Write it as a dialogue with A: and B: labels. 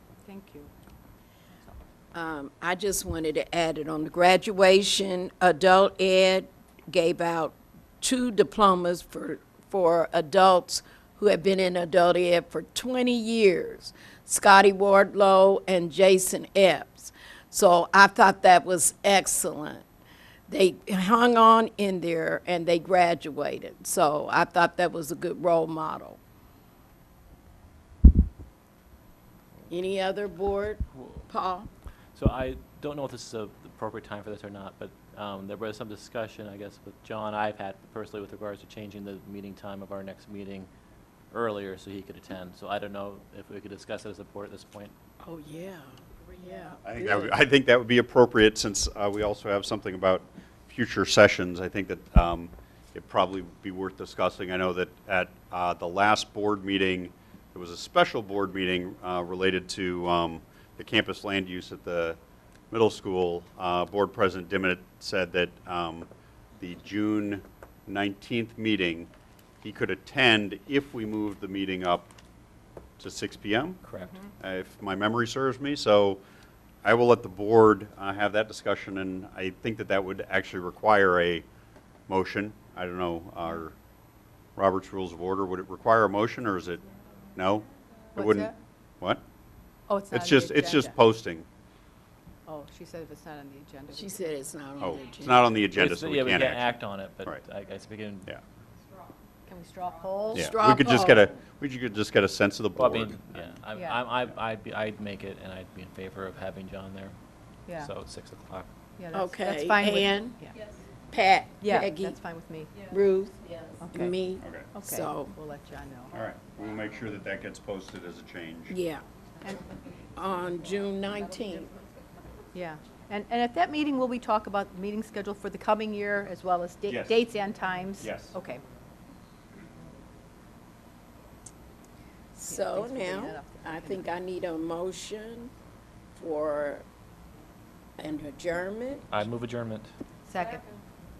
A: Thank you.
B: Um, I just wanted to add it on the graduation, adult ed gave out two diplomas for, for adults who have been in adult ed for 20 years, Scotty Wardlow and Jason Epps. So I thought that was excellent. They hung on in there and they graduated. So I thought that was a good role model. Any other board, Paul?
C: So I don't know if this is a- the appropriate time for this or not, but um, there was some discussion, I guess, with John, I've had personally with regards to changing the meeting time of our next meeting earlier so he could attend. So I don't know if we could discuss it as a board at this point.
B: Oh, yeah, yeah.
D: I think that would, I think that would be appropriate, since uh, we also have something about future sessions. I think that um, it'd probably be worth discussing. I know that at uh, the last board meeting, it was a special board meeting uh, related to um, the campus land use at the middle school. Uh, Board President Dimmitt said that um, the June 19th meeting, he could attend if we moved the meeting up to 6 PM?
C: Correct.
D: uh, if my memory serves me. So I will let the board uh, have that discussion, and I think that that would actually require a motion. I don't know, our Robert's Rules of Order, would it require a motion, or is it, no? It
A: What's
D: wouldn't.
A: that?
D: What?
A: Oh, it's not
D: It's
A: on the
D: just, it's just
A: agenda.
D: posting.
A: Oh, she said if it's not on the agenda.
B: She said it's not on the
D: Oh,
B: agenda.
D: it's not on the agenda,
C: It's-
D: so we
C: Yeah, we
D: can't
C: can't
D: act.
C: act on it, but
D: Right.
C: I guess we can.
D: Yeah,
A: Can we straw poll?
D: yeah. We
B: straw
D: could just get a,
B: poll.
D: we could just get a sense of the
C: Well, I
D: board.
C: mean, yeah, I'm-
A: Yeah.
C: I'm- I'd I'd be- I'd make it, and I'd be in favor of having John there.
A: Yeah.
C: So it's 6 o'clock.
A: Yeah, that's- that's
B: Okay,
A: fine with-
B: Ann?
A: yeah.
B: Pat,
A: Yeah,
B: Peggy,
A: that's fine with me.
B: Ruth,
A: Okay.
B: and me.
D: Okay,
A: Okay,
B: So,
A: we'll let John know.
D: all right. We'll make sure that that gets posted as a change.
B: yeah,
A: And,
B: on June 19th.
A: yeah, and, and at that meeting, will we talk about the meeting schedule for the coming year as well as da-
D: Yes.
A: dates and times?
D: Yes.
A: Okay.
B: So
A: thanks for bringing that
B: now,
A: up.
B: I think I need a motion for an adjournment.
C: I move adjournment.
A: Second.